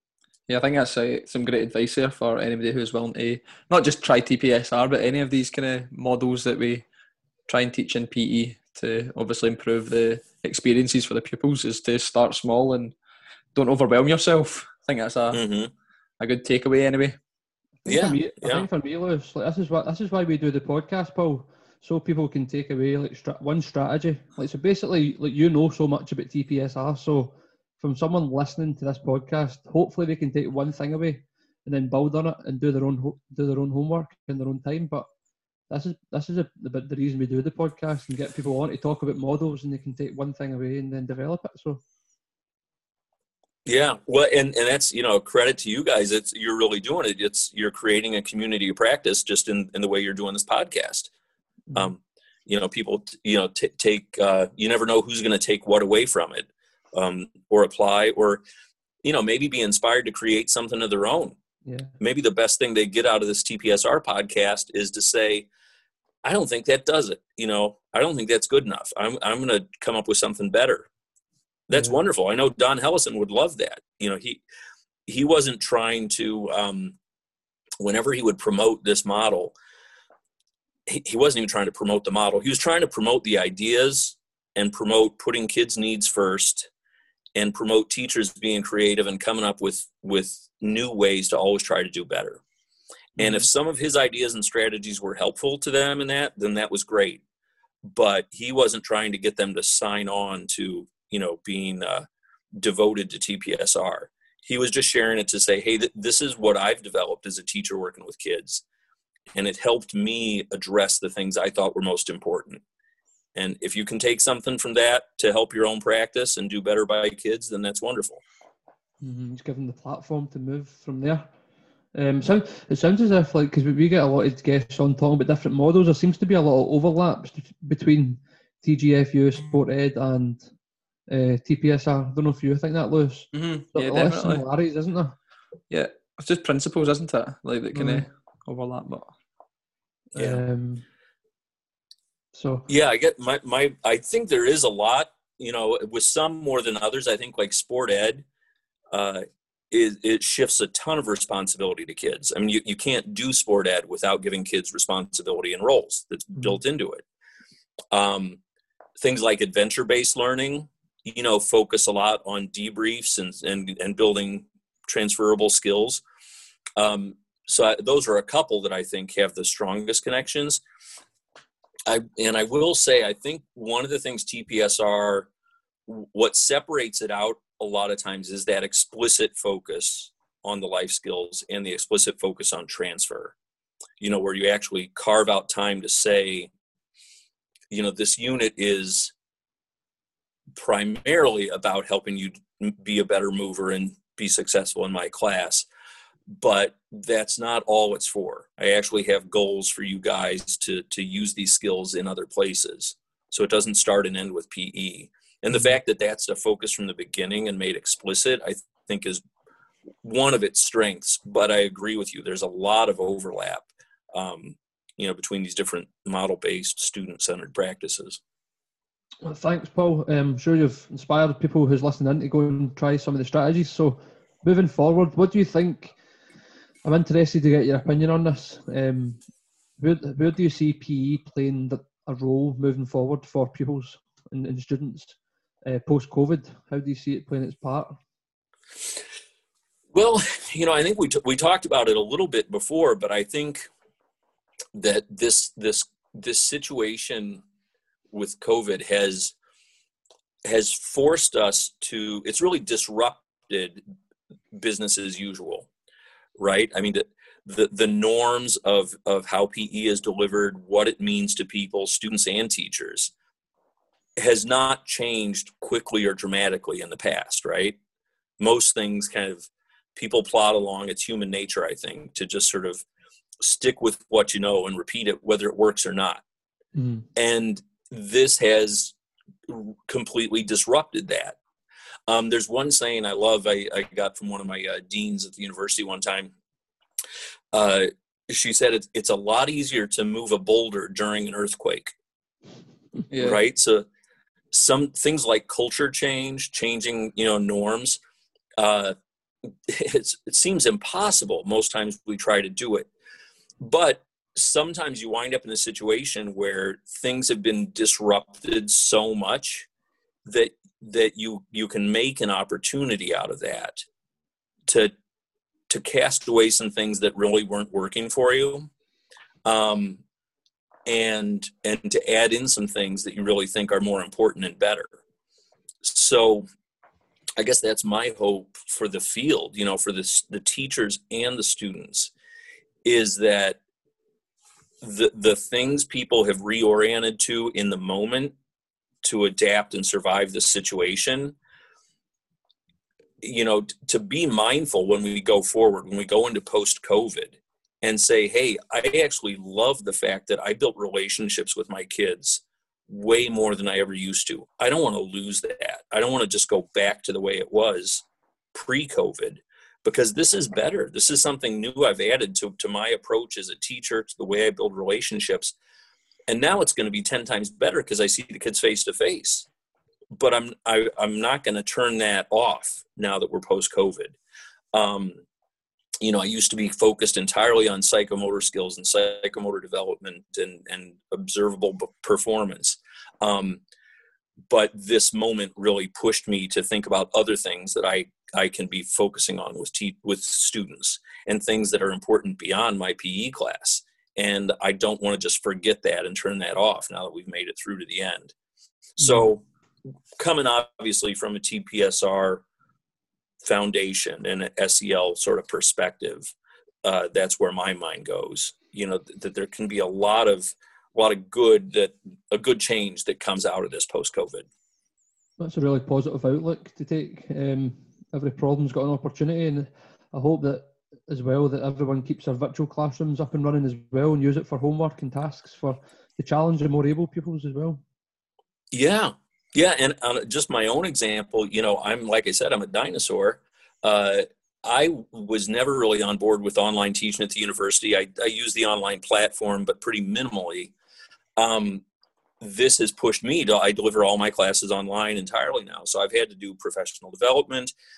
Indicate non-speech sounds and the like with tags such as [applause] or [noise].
Yeah, I think that's uh, some great advice here for anybody who's willing to not just try TPSR, but any of these kind of models that we try and teach in PE to obviously improve the experiences for the pupils is to start small and don't overwhelm yourself. I think that's a mm-hmm. a good takeaway anyway. Yeah, me, I think for me, Lewis, like, this is what this is why we do the podcast, Paul, so people can take away like stra- one strategy. Like so, basically, like you know so much about TPSR, so from someone listening to this podcast, hopefully they can take one thing away and then build on it and do their own do their own homework in their own time. But this is this is a, the, the reason we do the podcast and get people on to talk about models and they can take one thing away and then develop it. So yeah, well, and and that's you know credit to you guys. It's you're really doing it. It's you're creating a community of practice just in in the way you're doing this podcast. Mm-hmm. Um, you know, people you know t- take. Uh, you never know who's going to take what away from it, um, or apply, or you know maybe be inspired to create something of their own. Yeah. Maybe the best thing they get out of this TPSR podcast is to say, I don't think that does it. You know, I don't think that's good enough. I'm I'm going to come up with something better that's wonderful. I know Don Hellison would love that. You know, he he wasn't trying to. Um, whenever he would promote this model, he, he wasn't even trying to promote the model. He was trying to promote the ideas and promote putting kids' needs first, and promote teachers being creative and coming up with with new ways to always try to do better. And if mm-hmm. some of his ideas and strategies were helpful to them in that, then that was great. But he wasn't trying to get them to sign on to you know being uh, devoted to TPSR. He was just sharing it to say, hey, th- this is what I've developed as a teacher working with kids, and it helped me address the things I thought were most important. And if you can take something from that to help your own practice and do better by kids, then that's wonderful. Mm-hmm. Just give them the platform to move from there. Um, so it sounds as if, like, because we get a lot of guests on talking about different models, there seems to be a lot of overlaps between TGFU, Sport Ed, and uh, TPSR. I don't know if you think that, Lewis. Mm-hmm. Yeah, definitely. similarities, isn't there? Yeah, it's just principles, isn't it? Like that kind of mm. overlap, but yeah. Um, so yeah, I get my my. I think there is a lot. You know, with some more than others. I think like sport ed, uh, it, it shifts a ton of responsibility to kids. I mean, you, you can't do sport ed without giving kids responsibility and roles that's mm-hmm. built into it. Um, things like adventure based learning you know focus a lot on debriefs and and, and building transferable skills. Um, so I, those are a couple that i think have the strongest connections. I, and i will say i think one of the things tpsr what separates it out a lot of times is that explicit focus on the life skills and the explicit focus on transfer. You know where you actually carve out time to say you know this unit is primarily about helping you be a better mover and be successful in my class but that's not all it's for. I actually have goals for you guys to to use these skills in other places. So it doesn't start and end with pe and the mm-hmm. fact that that's the focus from the beginning and made explicit i think is one of its strengths but i agree with you. There's a lot of overlap um, you know between these different model based student centered practices well, thanks, Paul. Um, I'm sure you've inspired people who's listening in to go and try some of the strategies. So, moving forward, what do you think? I'm interested to get your opinion on this. Um, where, where do you see PE playing a role moving forward for pupils and, and students uh, post COVID? How do you see it playing its part? Well, you know, I think we t- we talked about it a little bit before, but I think that this this this situation with COVID has has forced us to. It's really disrupted business as usual. right? I mean, the, the, the norms of, of how PE is delivered, what it means to people, students and teachers, has not changed quickly or dramatically in the past, right? Most things kind of people plod along. It's human nature, I think, to just sort of stick with what you know and repeat it, whether it works or not. Mm. And this has completely disrupted that. Um, there's one saying I love I, I got from one of my uh, deans at the university one time. Uh, she said it's, it's a lot easier to move a boulder during an earthquake. Yeah. Right. So some things like culture change, changing, you know, norms, uh, [laughs] it seems impossible most times we try to do it. But sometimes you wind up in a situation where things have been disrupted so much that that you you can make an opportunity out of that to to cast away some things that really weren't working for you um, and and to add in some things that you really think are more important and better. So i guess that's my hope for the field you know for the the teachers and the students is that the the things people have reoriented to in the moment to adapt and survive the situation you know to be mindful when we go forward when we go into post covid and say hey i actually love the fact that i built relationships with my kids way more than i ever used to. I don't want to lose that. I don't want to just go back to the way it was pre covid because this is better. This is something new i've added to, to my approach as a teacher to the way i build relationships. And now it's going to be 10 times better because i see the kids face to face but i'm I, am i am not going to turn that off now that we're post covid um, you know i used to be focused entirely on psychomotor skills and psychomotor development and, and observable performance. Um, but this moment really pushed me to think about other things that i i can be focusing on with te- with students and things that are important beyond my pe class. And i don't want to just forget that and turn that off now that we've made it through to the end. So coming obviously from a tpsr foundation and an sel sort of perspective uh, that's where my mind goes. You know th- that there can be a lot of a lot of good that a good change that comes out of this post covid that's a really positive outlook to take. Um, every problem's got an opportunity and i hope that as well that everyone keeps their virtual classrooms up and running as well and use it for homework and tasks for the challenge of more able pupils as well. Yeah, yeah, and uh, just my own example, you know, I'm like I said, I'm a dinosaur. Uh, I was never really on board with online teaching at the university. I, I use the online platform, but pretty minimally. Um, this has pushed me to I deliver all my classes online entirely now. So I've had to do professional development